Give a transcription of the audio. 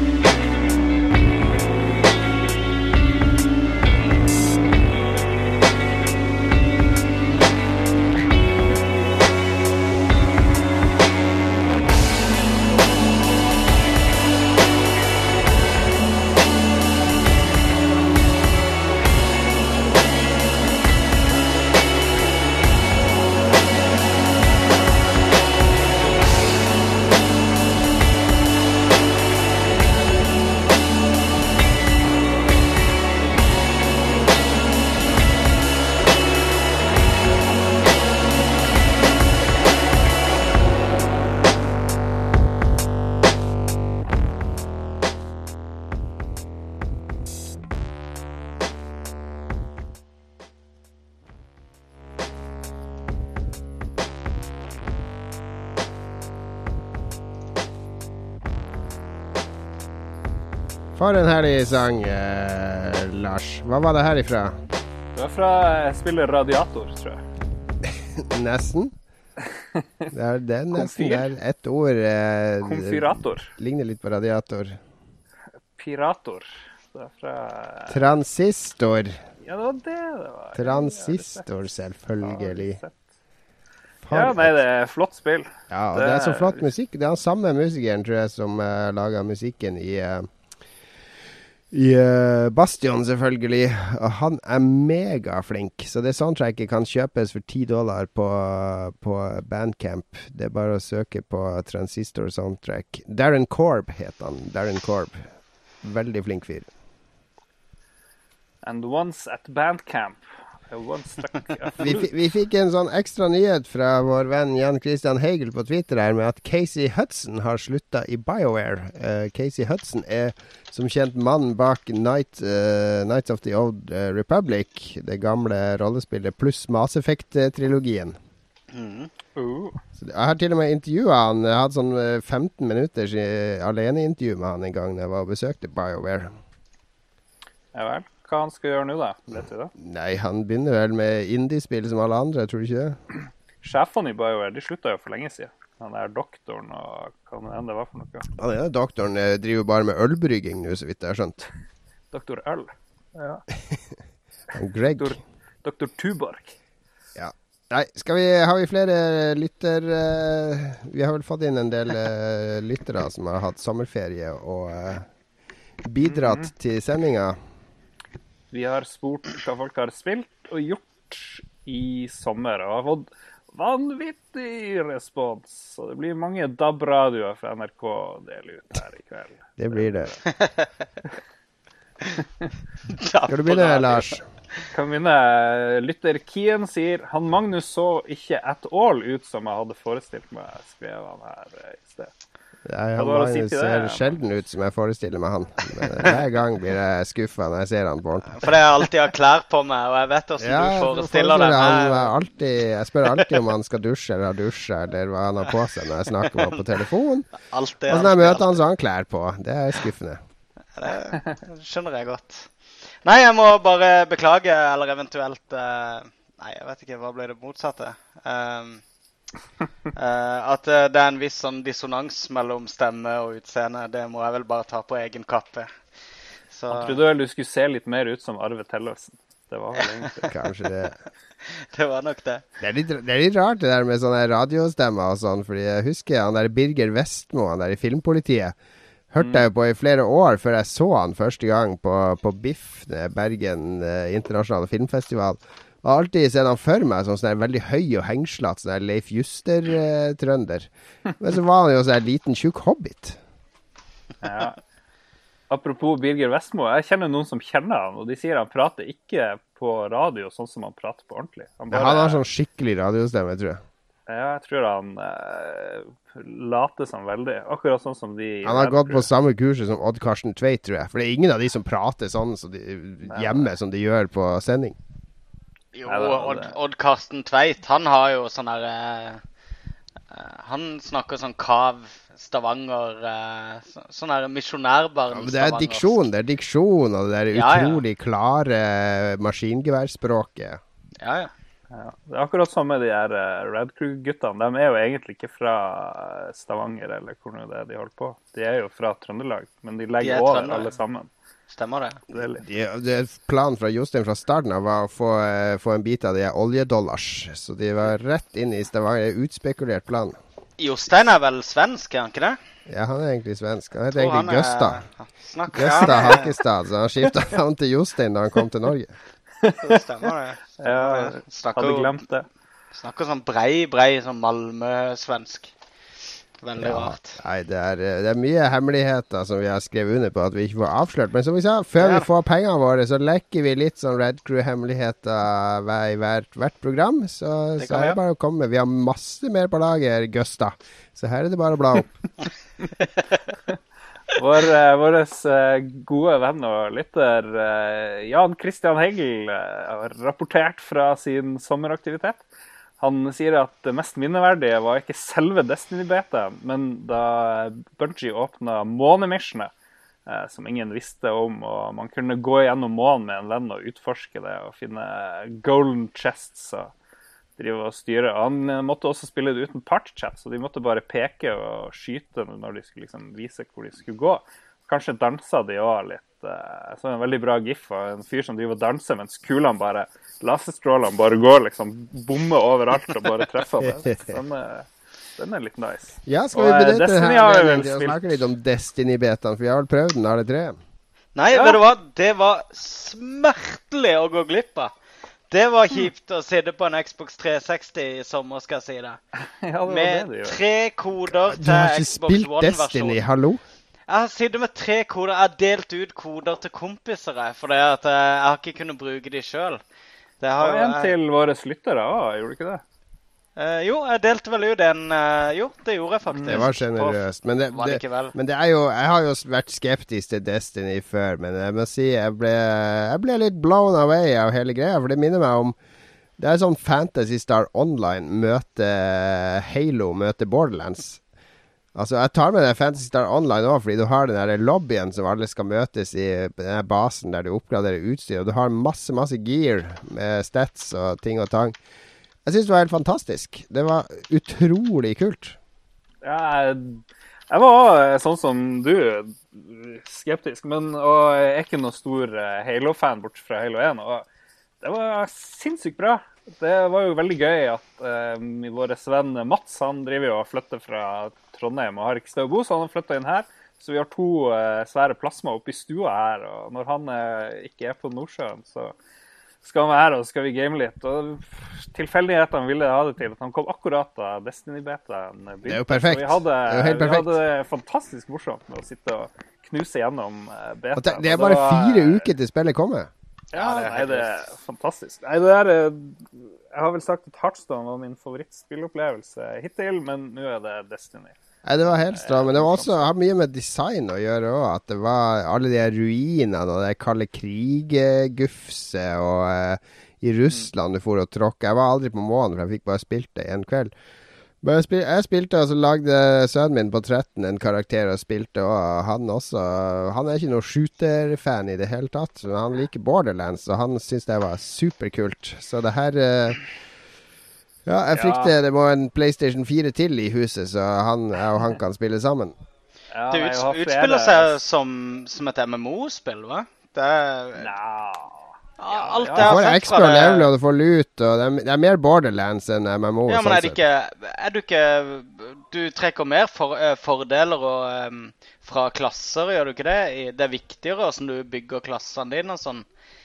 For en herlig sang, eh, Lars. Hva var det her ifra? Det var fra spillet Radiator, tror jeg. Nesten. Det er, det er nesten der det er ett ord. Eh, Konfirator. ligner litt på radiator. Pirator. Det er fra Transistor. Ja, det var det det var. Transistor, selvfølgelig. Ja, nei, det er flott spill. Ja, og det er så flott musikk. Det er den samme musikeren, tror jeg, som uh, laga musikken i uh, i uh, Bastion, selvfølgelig. Og han er megaflink. Så det soundtracket kan kjøpes for ti dollar på, på Bandcamp. Det er bare å søke på Transistor Soundtrack. Darren Korb het han. Darren Korb. Veldig flink fyr. And once at bandcamp Vi, vi fikk en sånn ekstra nyhet fra vår venn Jan Christian Hegel på Twitter her med at Casey Hudson har slutta i BioWare. Uh, Casey Hudson er som kjent mannen bak Night, uh, Nights of the Old eh, Republic, det gamle rollespillet, pluss Mass Effect-trilogien. Mm. Uh, Så Jeg har til og med intervjua han. Jeg hadde sånn eh, 15 minutters aleneintervju med han en gang da jeg var og besøkte BioWare. Ja vel. Hva han skal gjøre nå, da? Vet vi det? Nei, han begynner vel med indiespill som alle andre, tror du ikke det? Sjefene i BioWare de slutta jo for lenge siden. Han er doktoren og hva nå enn det var for noe. Han ene doktoren eh, driver bare med ølbrygging nå, så vidt jeg har skjønt. Doktor Øl. Ja. Greg. Doktor, Doktor Tuborg. Nei, skal vi, har vi flere lytter... uh, vi har vel fått inn en del uh, lyttere som har hatt sommerferie og uh, bidratt til sendinga. Vi har spurt hva folk har spilt og gjort i sommer, og har fått vanvittig respons. Så det blir mange DAB-radioer fra NRK å dele ut her i kveld. Det blir det. Skal du begynne, Lars? Kan begynne. Lytter Kien sier han Magnus så ikke at all ut som jeg hadde forestilt meg, skrev han her i sted. Ja, han si ser det, sjelden ut som jeg forestiller meg han. Men eh, hver gang blir jeg skuffa når jeg ser han på ordentlig. Fordi jeg alltid har klær på meg, og jeg vet hvordan Ja, du forestiller deg. han alltid, jeg spør alltid om han skal dusje eller har dusja, eller hva han har på seg når jeg snakker med ham på telefon. Altid, Og så når jeg alltid, møter han, så har han klær på. Det er skuffende. Det skjønner jeg godt. Nei, jeg må bare beklage, eller eventuelt eh, Nei, jeg vet ikke. Hva ble det motsatte? Um, at eh, det er en viss sånn dissonans mellom stemme og utseende. Det må jeg vel bare ta på egen kappe. Så Jeg trodde vel du skulle se litt mer ut som Arve Tellefsen. Det var vel egentlig Kanskje det. det var nok det. Det er, litt, det er litt rart det der med sånne radiostemmer og sånn, fordi jeg husker han der Birger Vestmo, han der i Filmpolitiet. Hørte jeg på i flere år før jeg så han første gang på, på BIFF, er Bergen eh, internasjonale filmfestival. Og har alltid sett han for meg som sånn veldig høy og hengslete, sånn Leif Juster-trønder. Men så var han jo sånn liten, tjukk hobbit. Ja. Apropos Birger Vestmo, jeg kjenner noen som kjenner han, og de sier han prater ikke på radio sånn som han prater på ordentlig. Han, Ja, han har sånn skikkelig radiostemme, tror jeg. Ja, jeg tror han eh, later som veldig. Akkurat sånn som de Han har gått på samme kurset som Odd Karsten Tveit, tror jeg. For det er ingen av de som prater sånn som de, hjemme som de gjør på sending. Jo, Odd. Odd Karsten Tveit, han har jo sånn herre eh, eh, Han snakker sånn kav Stavanger eh, Sånn her misjonærbarn Ja, men det er Stavanger. diksjon, det er diksjon, og det der Ja, ja. utrolig klare maskingeværspråket. Ja, ja. Ja, det er akkurat som med de her eh, Red Crew-guttene. De er jo egentlig ikke fra eh, Stavanger eller hvor nå det er de holder på. De er jo fra Trøndelag, men de De legger er over trøndere. alle sammen. Stemmer det. Det er det Planen fra Jostein fra starten av var å få, eh, få en bit av de oljedollars. Så de var rett inn i Stavanger. Utspekulert plan. Jostein er vel svensk, er han ikke det? Ja, han er egentlig svensk. Han heter egentlig Gøsta. Gøsta Hakestad. Så han skifta navn til Jostein da han kom til Norge. det Stemmer det. Ja, hadde glemt det. snakker sånn brei, brei sånn Malmö-svensk. Veldig Ja, rart. nei, det er, eh, det er mye hemmeligheter som vi har skrevet under på at vi ikke får avslørt. Men som vi sa, før Ja. vi får pengene våre, så lekker vi litt sånn Red Crew-hemmeligheter i hvert, hvert program. Så, så er det bare å komme. Vi har masse mer på lager, Gusta. Så her er det bare å bla opp. Vår, eh, vår eh, gode venn og lytter Jan Christian Hegel eh, har rapportert fra sin sommeraktivitet. Han sier at det mest minneverdige var ikke selve Destiny-betet, men da Bungie åpna månemissionet eh, som ingen visste om. Og man kunne gå gjennom månen med en venn og utforske det og finne golden chests. og drive og styre. Han eh, måtte også spille det uten partychat, så de måtte bare peke og skyte når de skulle liksom vise hvor de skulle gå. Kanskje dansa de òg litt. Eh, så en veldig bra gif av en fyr som driver og danser mens kulene bare Laserstrålene bare går liksom bommer overalt og bare treffer det. Den er, den er litt nice. Ja, skal vi Og, eh, benytte Destiny denne har jeg vel spilt. snakke litt om Destiny-betaen? For vi har vel prøvd den alle tre? Nei, Ja. vet du hva? Det var smertelig å gå glipp av. Det var kjipt å sitte på en Xbox 360 i sommer, skal jeg si det. Ja, det Med det det, tre koder til Xbox One-versjonen. Du har ikke Xbox spilt Destiny, hallo? Jeg har sittet med tre koder. Jeg har delt ut koder til kompiser, jeg, for det at eh, jeg har ikke kunnet bruke de sjøl. Det har Og jo en jeg- til våre lyttere òg, gjorde du ikke det? Uh, jo, jeg delte vel ut en uh, Jo, det gjorde jeg faktisk. Det var sjenerøst. Men, det, det det, men det er jo Jeg har jo vært skeptisk til Destiny før, men jeg må si jeg ble, jeg ble litt blown away av hele greia. For det minner meg om Det er sånn Fantasy Star Online møter Halo møter Borderlands. Altså, Jeg tar med den Fantasy Star Online òg, fordi du har den der lobbyen som alle skal møtes i, denne den basen der du oppgraderer utstyr. Og du har masse, masse gear med stats og ting og tang. Jeg syns det var helt fantastisk. Det var utrolig kult. Ja, jeg, var eh, sånn som du, skeptisk, men og jeg er ikke noe stor eh, Halo-fan bort fra Halo 1. Og det var sinnssykt bra. Det var jo veldig gøy at uh, vår venn Mats han driver jo og flytter fra Trondheim og har ikke sted å bo, så han har flytta inn her. Så vi har to eh, svære plasma oppe i stua her. Og når han eh, ikke er på Nordsjøen, så skal han være her og så skal vi game litt. Og tilfeldighetene ville ha det til at han kom akkurat da Destiny-betaen begynte. Det er jo perfekt. Så vi hadde, Det er jo helt vi hadde det fantastisk morsomt med å sitte og knuse gjennom eh, Og betaen. det, det er bare var- fire uker til spillet kommer. Ja, det er nei, det er fantastisk. Nei, det er, eh, jeg har vel sagt at Heartstone var min favorittspillopplevelse hittil, men nå er det Destiny. Nei, Det var helt stram. Men det var også har mye med design å gjøre òg. At det var alle de ruinene og det kalde krig-gufset og eh, i Russland du for og tråkka. Jeg var aldri på månen, for jeg fikk bare spilt det en kveld. Men jeg, spil, jeg spilte, og så lagde sønnen min på 13 en karakter og spilte, og han også Han er ikke noen shooter-fan i det hele tatt. Men han liker Borderlands, og han syns det var superkult. Så det her eh, Ja, jeg Ja. frykter det må en PlayStation 4 til i huset, så han, jeg og han kan spille sammen. Ja, Det uts utspiller seg som, som et MMO-spill, hva? Det er Nja Ja, alt ja. det Du jeg får har sett fra det level, og du får lut, og det er, det er mer Borderlands enn MMO. Ja, men sånn er det ikke Er du ikke Du trekker mer for, eh, fordeler og, um, fra klasser, gjør du ikke det? Det er viktigere hvordan du bygger klassene dine og sånn.